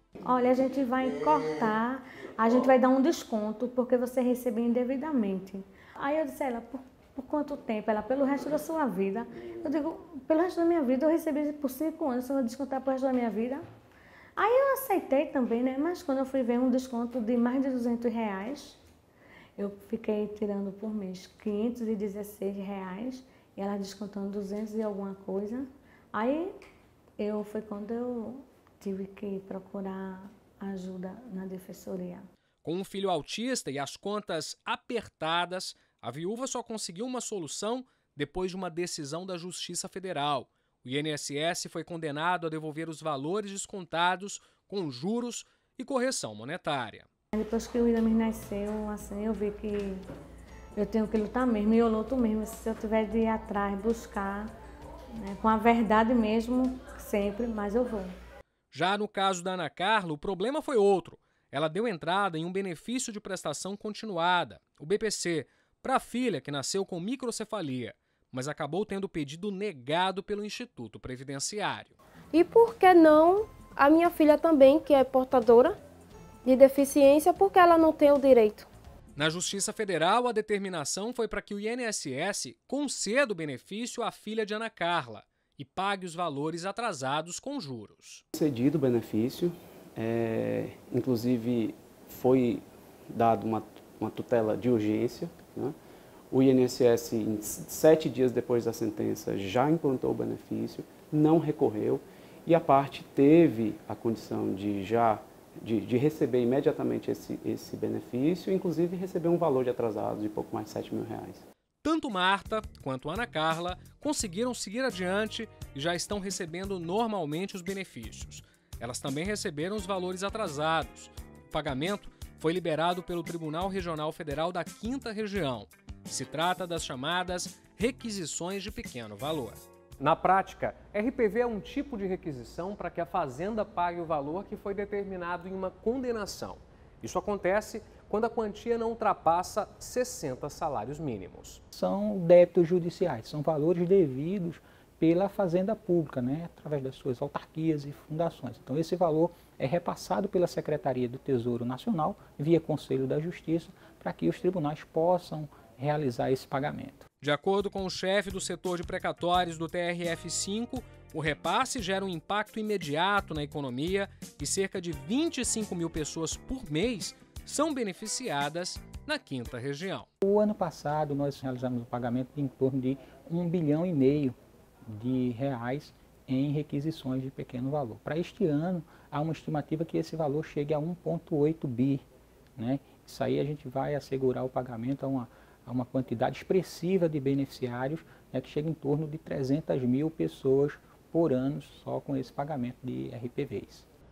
Olha, a gente vai cortar, a gente vai dar um desconto porque você recebeu indevidamente. Aí eu disse a ela, por, por quanto tempo? Ela, pelo resto da sua vida. Eu digo, pelo resto da minha vida, eu recebi por cinco anos, você vai descontar pelo resto da minha vida? Aí eu aceitei também, né? Mas quando eu fui ver um desconto de mais de 200 reais, eu fiquei tirando por mês 516 reais e ela descontando 200 e alguma coisa. Aí eu foi quando eu tive que procurar ajuda na defensoria. Com um filho autista e as contas apertadas, a viúva só conseguiu uma solução depois de uma decisão da Justiça Federal. O INSS foi condenado a devolver os valores descontados com juros e correção monetária. Depois que o William nasceu, assim, eu vi que eu tenho que lutar mesmo, e eu luto mesmo. Se eu tiver de ir atrás, buscar, né, com a verdade mesmo, sempre, mas eu vou. Já no caso da Ana Carla, o problema foi outro. Ela deu entrada em um benefício de prestação continuada, o BPC, para a filha que nasceu com microcefalia mas acabou tendo o pedido negado pelo Instituto Previdenciário. E por que não a minha filha também, que é portadora de deficiência, porque ela não tem o direito? Na Justiça Federal, a determinação foi para que o INSS conceda o benefício à filha de Ana Carla e pague os valores atrasados com juros. Cedido o benefício, é, inclusive foi dado uma, uma tutela de urgência, né? O INSS, sete dias depois da sentença, já implantou o benefício, não recorreu e a parte teve a condição de já de, de receber imediatamente esse, esse benefício, inclusive receber um valor de atrasado de pouco mais de 7 mil reais. Tanto Marta quanto Ana Carla conseguiram seguir adiante e já estão recebendo normalmente os benefícios. Elas também receberam os valores atrasados. O pagamento foi liberado pelo Tribunal Regional Federal da Quinta Região. Se trata das chamadas requisições de pequeno valor. Na prática, RPV é um tipo de requisição para que a fazenda pague o valor que foi determinado em uma condenação. Isso acontece quando a quantia não ultrapassa 60 salários mínimos. São débitos judiciais, são valores devidos pela fazenda pública, né, através das suas autarquias e fundações. Então esse valor é repassado pela Secretaria do Tesouro Nacional via Conselho da Justiça para que os tribunais possam realizar esse pagamento. De acordo com o chefe do setor de precatórios do TRF5, o repasse gera um impacto imediato na economia e cerca de 25 mil pessoas por mês são beneficiadas na quinta região. O ano passado nós realizamos um pagamento de em torno de 1 bilhão e meio de reais em requisições de pequeno valor. Para este ano, há uma estimativa que esse valor chegue a 1,8 bi. Né? Isso aí a gente vai assegurar o pagamento a uma a uma quantidade expressiva de beneficiários, né, que chega em torno de 300 mil pessoas por ano só com esse pagamento de RPVs.